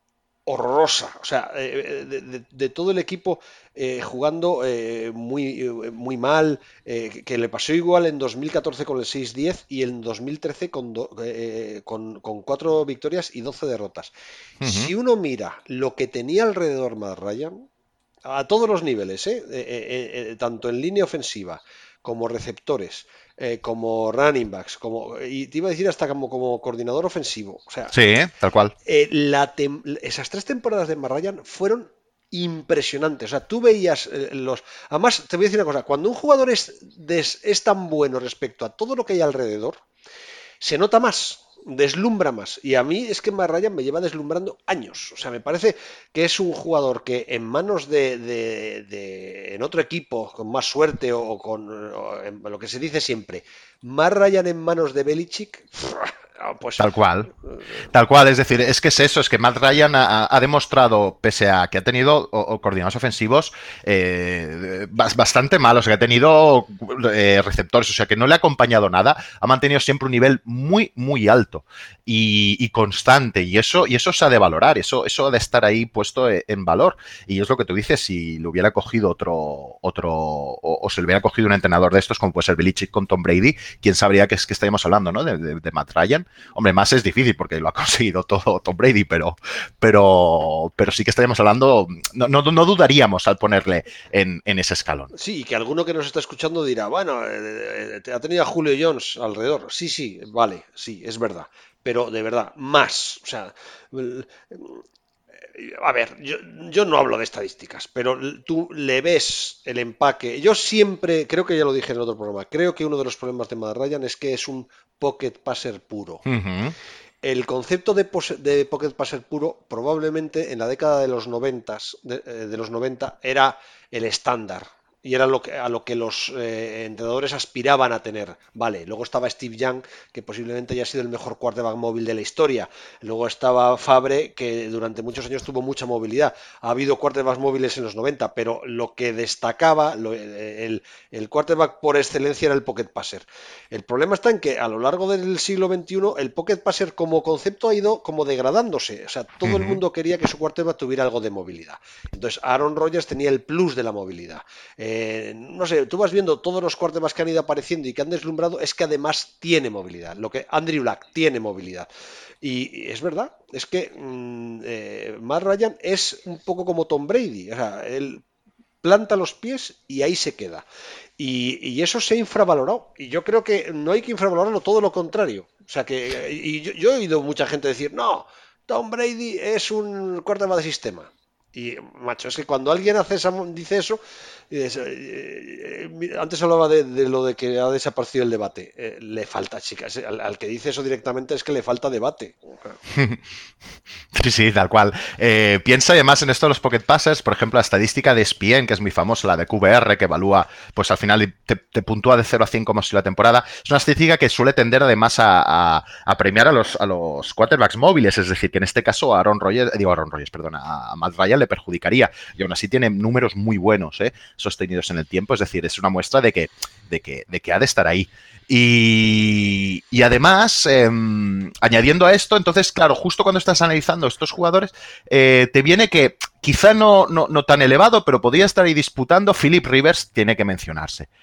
horrorosa. O sea, eh, de, todo el equipo eh, jugando eh, muy, muy mal, que le pasó igual en 2014 con el 6-10 y en 2013 con, con, con, 4 victorias y 12 derrotas. Si uno mira lo que tenía alrededor más Ryan, a todos los niveles, tanto en línea ofensiva como receptores, eh, como running backs, como y te iba a decir hasta como, como coordinador ofensivo. O sea, sí, tal cual. Eh, esas tres temporadas de Marrayan fueron impresionantes. O sea, tú veías eh, los. Además, te voy a decir una cosa: cuando un jugador es, es tan bueno respecto a todo lo que hay alrededor, se nota más deslumbra más. Y a mí es que Matt me lleva deslumbrando años. O sea, me parece que es un jugador que en manos de, de, en otro equipo, con más suerte o, con lo que se dice siempre, más Ryan en manos de Belichick, pues, Tal cual. Tal cual, es decir, es que es eso, es que Matt Ryan ha, demostrado, pese a que ha tenido coordinados ofensivos eh, bastante malos, que ha tenido eh, receptores, o sea que no le ha acompañado nada, ha mantenido siempre un nivel muy, muy alto y, constante, y eso, y eso se ha de valorar, eso, eso ha de estar ahí puesto e, en valor. Y es lo que tú dices, si lo hubiera cogido otro, otro, o, se le hubiera cogido un entrenador de estos, como puede ser Belichick con Tom Brady, quién sabría que es que estaríamos hablando, ¿no? De, de Matt Ryan Hombre, más es difícil porque lo ha conseguido todo Tom Brady, pero, pero, pero sí que estaríamos hablando, no, no, dudaríamos al ponerle en, ese escalón. Sí, y que alguno que nos está escuchando dirá, bueno, eh, eh, ha tenido a Julio Jones alrededor. Sí, sí, vale, sí, es verdad. Pero de verdad, más. O sea, a ver, yo, no hablo de estadísticas, pero tú le ves el empaque. Yo siempre, creo que ya lo dije en otro programa, creo que uno de los problemas de Matt Ryan es que es un pocket passer puro. El concepto de, pocket passer puro probablemente en la década de los 90, de, eh, de los 90 era el estándar y era lo que, a lo que los eh, entrenadores aspiraban a tener. Vale, luego estaba Steve Young, que posiblemente haya sido el mejor quarterback móvil de la historia. Luego estaba Fabre, que durante muchos años tuvo mucha movilidad. Ha habido quarterbacks móviles en los 90, pero lo que destacaba, el, el quarterback por excelencia era el pocket passer. El problema está en que a lo largo del siglo XXI el pocket passer como concepto ha ido como degradándose. O sea, todo el mundo quería que su quarterback tuviera algo de movilidad. Entonces, Aaron Rodgers tenía el plus de la movilidad. Eh, eh, no sé, tú vas viendo todos los más que han ido apareciendo y que han deslumbrado, es que además tiene movilidad. Lo que Andrew Black tiene movilidad. Y, es verdad, es que mm, eh, Matt Ryan es un poco como Tom Brady. O sea, él planta los pies y ahí se queda. Y, eso se ha infravalorado. Y yo creo que no hay que infravalorarlo, todo lo contrario. O sea que, y yo, he oído mucha gente decir, no, Tom Brady es un quarterback de sistema. Y, macho, es que cuando alguien hace dice eso, eh, eh, antes hablaba de, lo de que ha desaparecido el debate. Eh, le falta, chicas. Al, que dice eso directamente es que le falta debate. Sí, sí, tal cual. piensa además en esto de los Pocket Passes, por ejemplo, la estadística de SPN, que es muy famosa, la de QBR, que evalúa, pues al final te, puntúa de 0 a 100 como si la temporada. Es una estadística que suele tender además a, premiar a los, a los quarterbacks móviles, es decir, que en este caso a Aaron Rodgers, digo Aaron Rodgers, perdón, a Matt Ryan le perjudicaría. Y aún así tiene números muy buenos, ¿eh? Sostenidos en el tiempo, es decir, es una muestra de que, de que, de que ha de estar ahí. Y, además, em, añadiendo a esto, entonces, claro, justo cuando estás analizando estos jugadores, eh, te viene que quizá no, no, tan elevado, pero podría estar ahí disputando, Philip Rivers tiene que mencionarse.